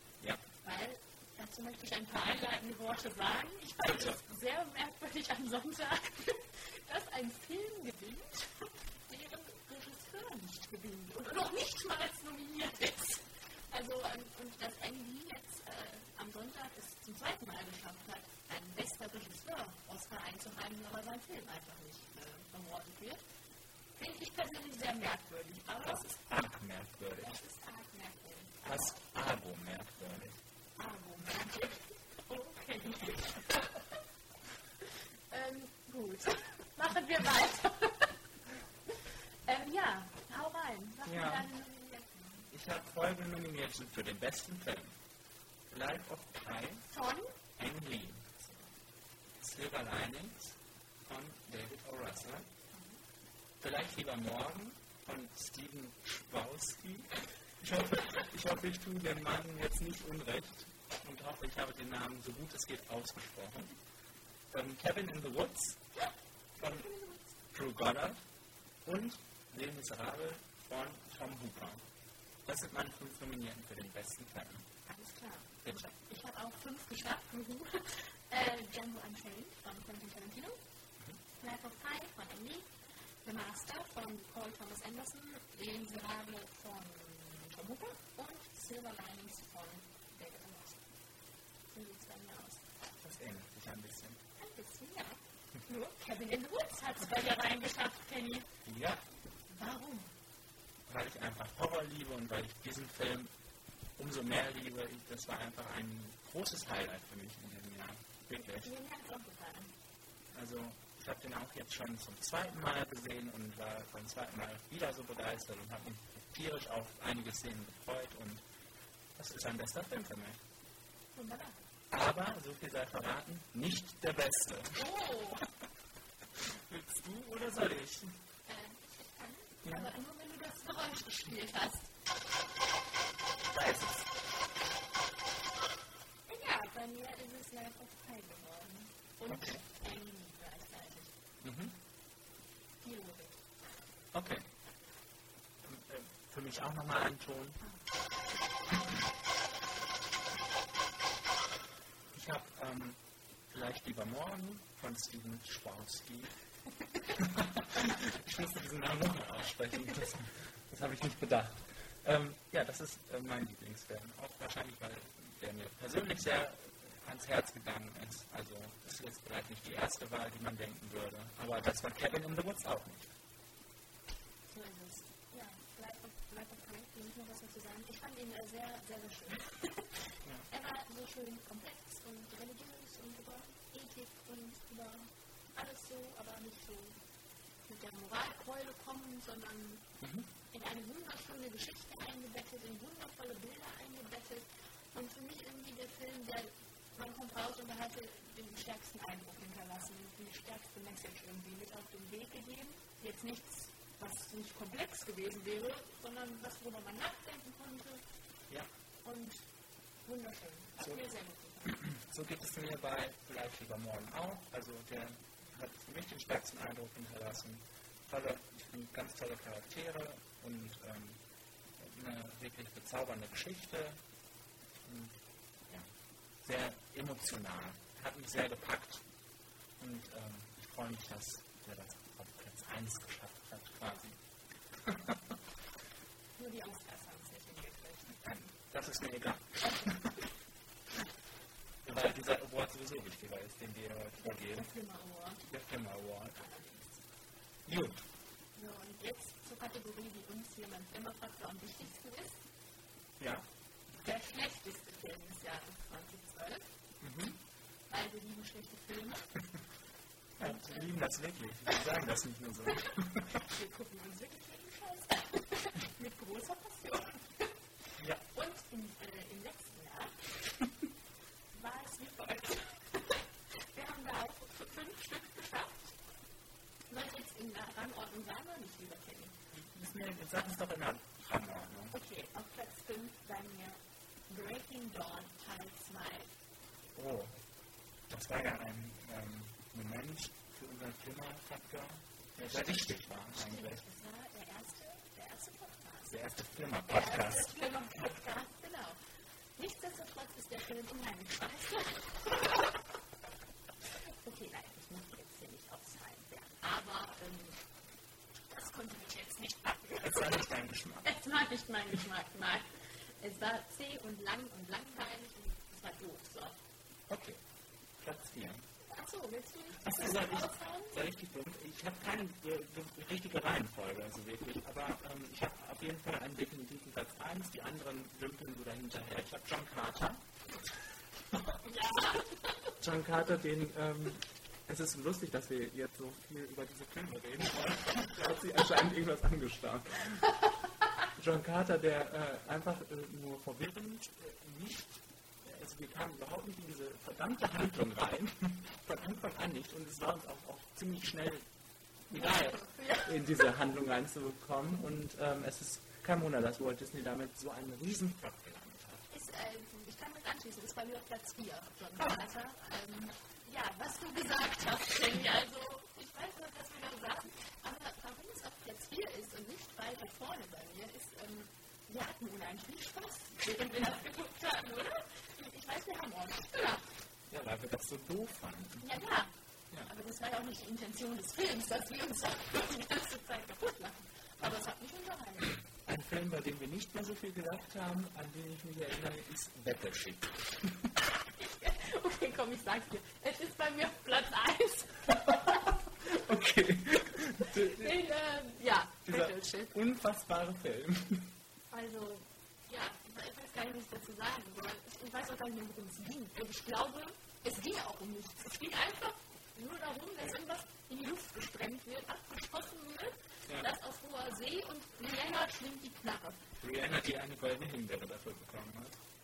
Ja. weil dazu möchte ich ein paar einleitende Worte sagen. Ich fand es sehr merkwürdig am Sonntag, dass ein Film gewinnt, deren Regisseur nicht gewinnt und noch nicht mal als nominiert ist. Also, ähm, und dass Andy jetzt äh, am Sonntag es zum zweiten Mal geschafft hat, einen bester Regisseur Oscar einzuheimsen, aber sein Film einfach nicht äh, awarded wird, finde ich persönlich sehr merkwürdig. Aber das ist, Arg merkwürdig. das ist arg merkwürdig. Fast argo merkwürdig. Okay. ähm, gut. Machen wir weiter. ähm, ja, hau rein. Mach Ja. mal deine Nominierten. Ich habe folgende Nominierten für den besten Film. Life of Pi, Von? Ang Lee. Silver Linings von David O. Russell. Vielleicht lieber morgen von Steven Schwowski. Ich hoffe, ich hoffe, ich tue dem Mann jetzt nicht unrecht und hoffe, ich habe den Namen so gut es geht ausgesprochen. Von Kevin in the Woods von Drew Goddard und Les Miserables von Tom Hooper. Das sind meine fünf Nominierten für den besten Film. Alles klar. Bitte. Ich habe auch fünf geschafft. Mhm. äh, Django Unchained von Quentin Tarantino. Life of Pi von Emily. The Master von Paul Thomas Anderson. Les Miserables von Tom Hooper. Und Silver Linings von David O. Russell. So sieht es bei mir aus. Das ändert sich ein bisschen. Ein bisschen, ja. Nur Kevin in the Woods hat es bei dir reingeschafft, Kenny. Ja, Warum? weil ich einfach Horror liebe und weil ich diesen Film umso mehr liebe. Ich, das war einfach ein großes Highlight für mich in diesem Jahr. Wirklich. Also ich habe den auch jetzt schon zum zweiten Mal gesehen und war beim zweiten Mal wieder so begeistert und habe mich tierisch auf einige Szenen gefreut und das ist ein bester Film für mich. Aber, so viel sei verraten, nicht der beste. Willst du oder soll ich? Da ist es. Ja, bei mir ist es leider auch frei geworden. Und eng gleichzeitig. Mhm. Die Logik. Okay. Ähm, Für mich auch nochmal einen Ton. Ich habe ähm, vielleicht lieber morgen von Steven Schwarzki. ich musste diesen Namen nochmal aussprechen. Das, das habe ich nicht bedacht. Ähm, ja, das ist äh, mein Lieblingsfilm. Auch wahrscheinlich, weil der mir persönlich sehr ans Herz gegangen ist. Also das ist jetzt vielleicht nicht die erste Wahl, die man denken würde. Aber das war Kevin in the Woods auch nicht. So ist es. Ja, bleibt auf, bleibt auf Krank, nicht nur was dazu sagen. Ich fand ihn äh, sehr, sehr, sehr schön. er war so schön komplex und religiös und über Ethik und über alles so, aber nicht so mit der Moralkeule kommen, sondern in eine wunderschöne Geschichte eingebettet, in wundervolle Bilder eingebettet. Und für mich irgendwie der Film, der man kommt raus und er hatte den stärksten Eindruck hinterlassen, die stärkste Message irgendwie mit auf den Weg gegeben. Jetzt nichts, was nicht komplex gewesen wäre, sondern was, worüber man nachdenken konnte Ja. und wunderschön. Hat mir sehr gut gefallen. So geht es mir bei Vielleicht lieber morgen auch. Also der hat für mich den stärksten Eindruck hinterlassen. Tolle, ich finde ganz tolle Charaktere und ähm, eine wirklich bezaubernde Geschichte. Und, ja, sehr emotional. Hat mich sehr gepackt. Und ähm, ich freue mich, dass der das auf Platz 1 geschafft hat quasi. Nur die Oscars haben es nicht hingekriegt. Nein, das ist mir egal. Weil dieser Award sowieso wichtiger ist, den wir heute vergeben. Der Film Award. Der Film Award. Gut. So, und jetzt zur Kategorie, die uns hier beim Filmfaktor am wichtigsten ist. Ja. Der schlechteste Film des Jahres 2012. Mhm. Weil wir lieben schlechte Filme. ja wir lieben das wirklich. Wir sagen das nicht nur so. Wir gucken uns wirklich jeden Scheiß an. Mit großer Passion. Ja. Und im, äh, im letzten Jahr war es wie folgt. Wir haben da auch fünf Stück geschafft. Was jetzt in der Rangordnung war, noch nicht lieber Kenny. Müssen wir- Jetzt sag uns doch in der Rangordnung. Okay, auf Platz 5 bei mir Breaking Dawn Teil 2. Oh. Das war ja ein ähm, Moment für unseren Filmfaktor, der sehr wichtig war eigentlich. Das war der erste, der erste Podcast. Der erste Firma-Podcast. Der erste Podcast, genau. Nichtsdestotrotz ist der Film unheimlich scheiße. okay, nein, ich muss jetzt hier nicht ausfallen werden. Aber ähm, das konnte mich jetzt nicht abwehren. Das war nicht dein Geschmack. Es war nicht mein Geschmack, nein. Es war zäh und lang und langweilig und es war doof. So. Okay. Platz 4. Achso, willst du nicht Das ist ja richtig, ja richtig dumm. Ich habe keine äh, ge- richtige Reihenfolge, also wirklich. Aber ähm, ich habe auf jeden Fall einen definitiven Platz 1. Die anderen dümpeln so dahinterher. Ich habe John Carter. John Carter, den. Ähm, es ist lustig, dass wir jetzt so viel über diese Filme reden wollen. Da hat sie anscheinend irgendwas angestarrt. John Carter, der äh, einfach äh, nur verwirrend äh, nicht, also wir kamen überhaupt nicht in diese verdammte Handlung rein, von Anfang an nicht, und es war uns auch, auch ziemlich schnell egal, in diese Handlung reinzubekommen. Und ähm, es ist kein Wunder, dass Walt Disney damit so einen riesen Flop gelandet hat. Ist, ähm, ich kann das anschließen, ist bei mir auf Platz 4 schon weiter. Ähm, ja, was du gesagt hast, Jenny, also ich weiß noch, dass wir da saßen, aber warum es auf Platz 4 ist und nicht weiter vorne bei mir, ist, ähm, wir hatten unheimlich viel Spaß, während wir das geguckt haben, oder? Ich weiß, wir haben uns. Ja, Ja, weil wir das so doof fanden. ja, klar. Aber das war ja auch nicht die Intention des Films, dass wir uns die ganze Zeit kaputt machen. Aber es hat mich unterhalten. Ein Film, bei dem wir nicht mehr so viel gelacht haben, an den ich mich erinnere, ist Battleship. Okay, komm, ich sag's dir. Es ist bei mir auf Platz 1. Okay. Den, äh, ja, Dieser Battleship. unfassbare Film. Also, ja, Also, ich weiß gar nicht, was ich dazu sagen soll. Ich weiß auch gar nicht, worum es ging. Und ich glaube, es ging auch um nichts. Es ging einfach nur darum, dass irgendwas in die Luft gesprengt wird, abgeschossen wird, das auf hoher See und Rihanna schwingt die Knarre. Rihanna, die eine goldene Himbeere dafür bekommen hat.